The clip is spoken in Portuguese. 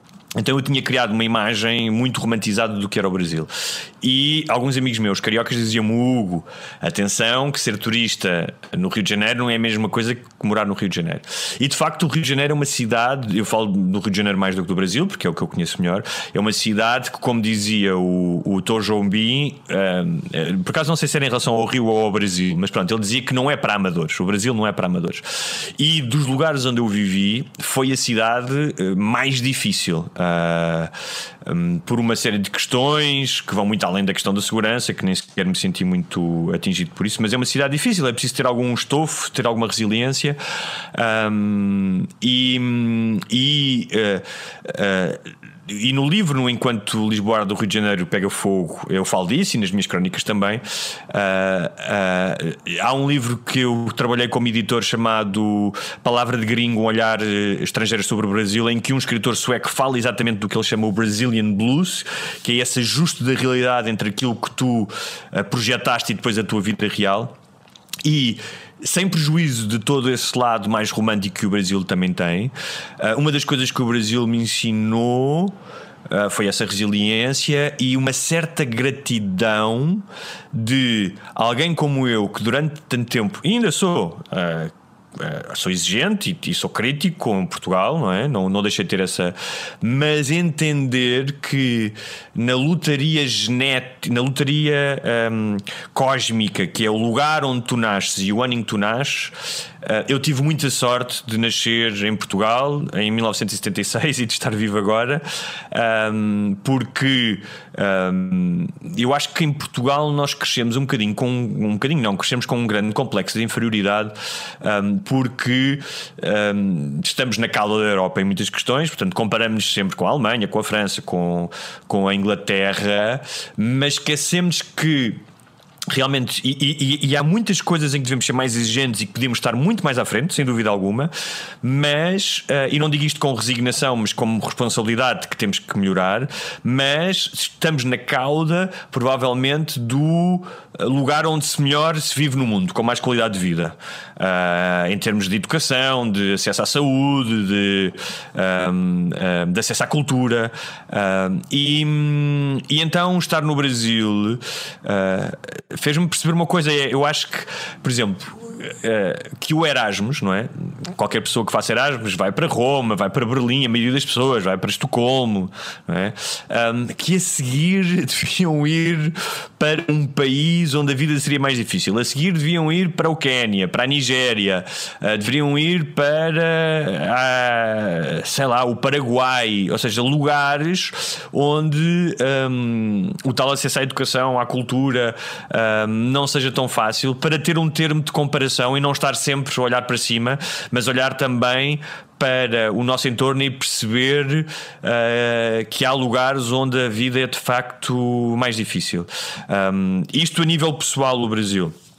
Então eu tinha criado uma imagem muito romantizada do que era o Brasil. E alguns amigos meus cariocas diziam-me: Hugo, atenção, que ser turista no Rio de Janeiro não é a mesma coisa que morar no Rio de Janeiro. E de facto, o Rio de Janeiro é uma cidade, eu falo do Rio de Janeiro mais do que do Brasil, porque é o que eu conheço melhor, é uma cidade que, como dizia o, o Tojombi, um, por acaso não sei se era em relação ao Rio ou ao Brasil, mas pronto, ele dizia que não é para amadores. O Brasil não é para amadores. E dos lugares onde eu vivi, foi a cidade eh, mais difícil. Uh, um, por uma série de questões que vão muito além da questão da segurança, que nem sequer me senti muito atingido por isso, mas é uma cidade difícil, é preciso ter algum estofo, ter alguma resiliência. Um, e, e uh, uh, e no livro, no Enquanto Lisboa do Rio de Janeiro pega fogo, eu falo disso e nas minhas crónicas também. Uh, uh, há um livro que eu trabalhei como editor chamado Palavra de Gringo, um olhar uh, estrangeiro sobre o Brasil, em que um escritor sueco fala exatamente do que ele chama o Brazilian Blues, que é esse ajuste da realidade entre aquilo que tu projetaste e depois a tua vida real. E sem prejuízo de todo esse lado mais romântico que o Brasil também tem, uh, uma das coisas que o Brasil me ensinou uh, foi essa resiliência e uma certa gratidão de alguém como eu, que durante tanto tempo, ainda sou. Uh, sou exigente e, e, sou crítico com Portugal, não é? Não, não deixei de ter essa. Mas entender que na lotaria genética, na lotaria um, cósmica, que é o lugar onde tu nasces e o ano em que tu nasces, eu tive muita sorte de nascer em Portugal em 1976 e de estar vivo agora, um, porque um, eu acho que em Portugal nós crescemos um bocadinho com um bocadinho não, crescemos com um grande complexo de inferioridade porque um, estamos na cauda da Europa em muitas questões, portanto, comparamos sempre com a Alemanha, com a França, com, com a Inglaterra, mas esquecemos que realmente, e, e, e, há muitas coisas em que devemos ser mais exigentes e que podíamos estar muito mais à frente, sem dúvida alguma, mas, uh, e não digo isto com resignação, mas como responsabilidade que temos que melhorar, mas estamos na cauda, provavelmente, do lugar onde se melhor se vive no mundo, com mais qualidade de vida, uh, em termos de educação, de acesso à saúde, de, um, uh, de acesso à cultura. Uh, e, e, então estar no Brasil fez-me perceber uma coisa. É, eu acho que, por exemplo, uh, que o Erasmus, não é? Qualquer pessoa que faça Erasmus vai para Roma, vai para Berlim, a maioria das pessoas vai para Estocolmo, não é? Um, que a seguir deviam ir para um país onde a vida seria mais difícil. A seguir deviam ir para o Quénia, para a Nigéria, uh, deveriam ir para, uh, sei lá, o Paraguai, ou seja, lugares onde um, o tal acesso à educação, à cultura, um, não seja tão fácil, para ter um termo de comparação e não estar sempre a olhar para cima, mas olhar também para o nosso entorno e perceber uh, que há lugares onde a vida é de facto mais difícil. Um, isto a nível pessoal no Brasil.